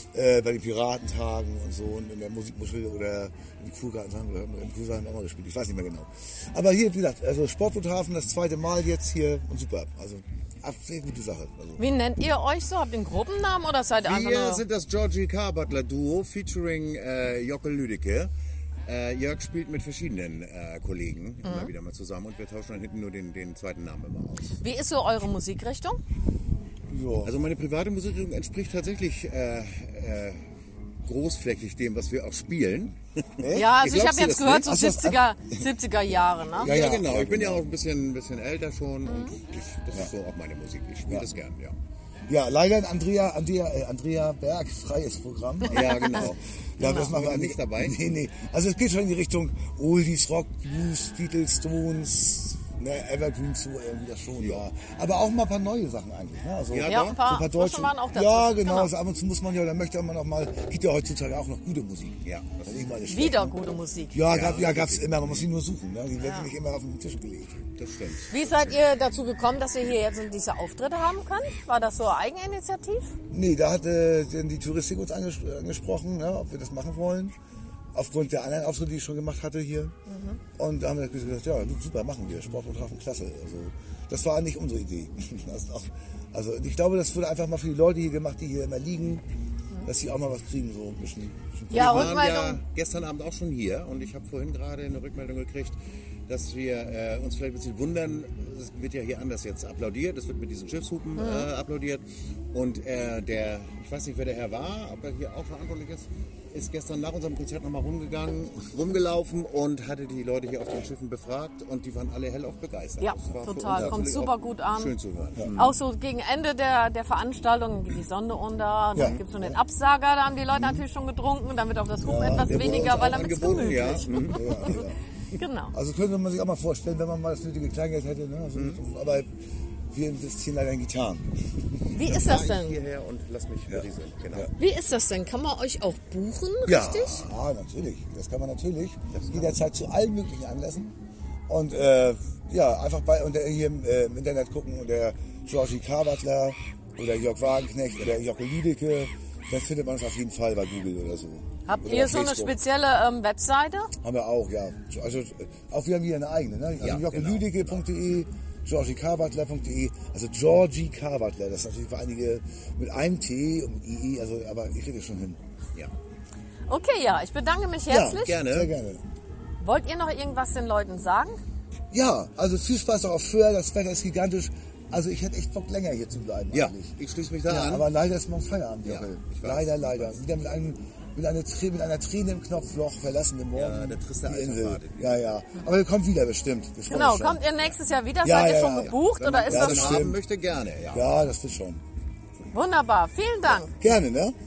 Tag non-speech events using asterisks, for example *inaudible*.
Äh, bei den Piratentagen und so und in der Musikmuschel oder im Kurgarten oder im Kurgarten haben wir auch mal gespielt. Ich weiß nicht mehr genau. Aber hier, wie gesagt, also Sportboothafen das zweite Mal jetzt hier und super. Also sehr gute Sache. Also, Wie nennt ihr euch so? Habt ihr einen Gruppennamen oder seid ihr einfach Wir sind das Georgie Carbutler Duo featuring äh, Jockel Lüdecke. Äh, Jörg spielt mit verschiedenen äh, Kollegen immer wieder mal zusammen und wir tauschen dann hinten nur den, den zweiten Namen immer aus. Wie ist so eure Musikrichtung? ja. Also meine private Musikrichtung entspricht tatsächlich äh, äh, großflächig dem, was wir auch spielen. *laughs* Ja, also ich habe jetzt gehört, nicht? Ach so, 70er, 70er Jahre, ne? Ja, Ja, ja, genau. ja, Ich bin ja auch ein bisschen, bisschen älter schon und ich, das ist so auch meine Musik. Ich spiele das gern, ja. ja, leider ein Andrea, Andrea, äh, Andrea Berg freies Programm. Ja, genau. *laughs* Ja, das machen wir Nicht dabei? Nee, nee. Also es geht schon in die Richtung Oldies, Rock, Blues, Beatles, Stones, ne, Evergreen zu irgendwie das schon, ja. Aber auch mal ein paar neue Sachen eigentlich. Ne? Also, Ja, Ja, ein paar, so ein paar Frische waren auch dazu. Ja, genau. Also ab und zu muss man ja, da möchte man auch mal, gibt ja heutzutage auch noch gute Musik. Ja, das ist nicht mal eine Wieder gute Musik. Ja, gab, ja, gab's immer, man muss sie nur suchen. Ne? Die werden nicht immer auf den Tisch gelegt. das stimmt. Wie seid ihr dazu gekommen, dass ihr hier jetzt diese Auftritte haben könnt? War das so Eigeninitiativ? Nee, da hatte denn die Touristik uns anges angesprochen, ne, ob wir das machen wollen. Aufgrund der anderen Auftritte, die ich schon gemacht hatte hier. Und da haben wir gesagt, ja, super, machen wir. Sportboothafen, klasse. Also, das war nicht unsere Idee. *laughs* Also ich glaube, das wurde einfach mal für die Leute hier gemacht, die hier immer liegen, dass sie auch mal was kriegen, so ein bisschen. bisschen Ja, wir waren ja Rückmeldung. gestern Abend auch schon hier und ich habe vorhin gerade eine Rückmeldung gekriegt, dass wir äh, uns vielleicht ein bisschen wundern. Es wird ja hier anders jetzt applaudiert. Es wird mit diesen Schiffshupen Mhm. äh, applaudiert. Und äh, der, ich weiß nicht, wer der Herr war, ob er hier auch verantwortlich ist, ist gestern nach unserem Konzert nochmal rumgegangen, rumgelaufen und hatte die Leute hier auf den Schiffen befragt und die waren alle hellauf begeistert. Ja, total. Kommt super gut an. Schön zu hören. Auch so gegen Ende der, der Veranstaltung geht die Sonne unter, dann Ja. gibt es schon den Absager, da haben die Leute natürlich schon getrunken, dann wird auch das Hupen etwas der wurde weniger, weil damit es ja. gemütlich. Mhm. Ja, *laughs* ja. Genau. Also könnte man sich auch mal vorstellen, wenn man mal das nötige Kleingeld hätte. Ne? Also, Aber wir investieren leider in Gitarren. Wie ist das denn? hierher und lass mich berieseln. Genau. Ja. Wie ist das denn? Kann man euch auch buchen, Ja, richtig? ja, natürlich. Das kann man natürlich. Jederzeit zu allen möglichen Anlässen. Und äh, ja, einfach bei unter hier im, äh, im Internet gucken unter Georgie Carbatler oder Jörg Wagenknecht oder Jocke Lüdecke. Dann findet man es auf jeden Fall bei Google oder so. Habt ihr so eine spezielle ähm, Webseite? Haben wir auch, ja. Also auch wir haben hier eine eigene. Ne? Also Ja, genau, jockelüdecke.de, georgiekarwatler.de, also Georgie Karwatler, das ist natürlich für einige mit einem T und mit II, also, aber ich rede schon hin. Ja. Okay, ja, ich bedanke mich Ja, herzlich. gerne. Sehr gerne. Wollt ihr noch irgendwas den Leuten sagen? Ja, also viel Spaß auch auf Föhr, das Wetter ist gigantisch. Also ich hätte echt Bock länger hier zu bleiben Ja, eigentlich. ich schließe mich da Ja, an. aber leider ist morgen Feierabend, Ja, Jochel. ich weiß. leider, leider. Wieder mit einem mit einer, mit einer Träne im Knopfloch verlassen wir morgen Ja, der triste die Insel. Ja, ja. Aber wir kommen wieder bestimmt. Genau, kommt ihr nächstes Jahr wieder? Ja, Seid ihr schon ja. gebucht oder ist Ja, das das stimmt. haben möchte, gerne. Ja. Ja, das wird schon. Wunderbar, vielen Dank. Gerne, ne?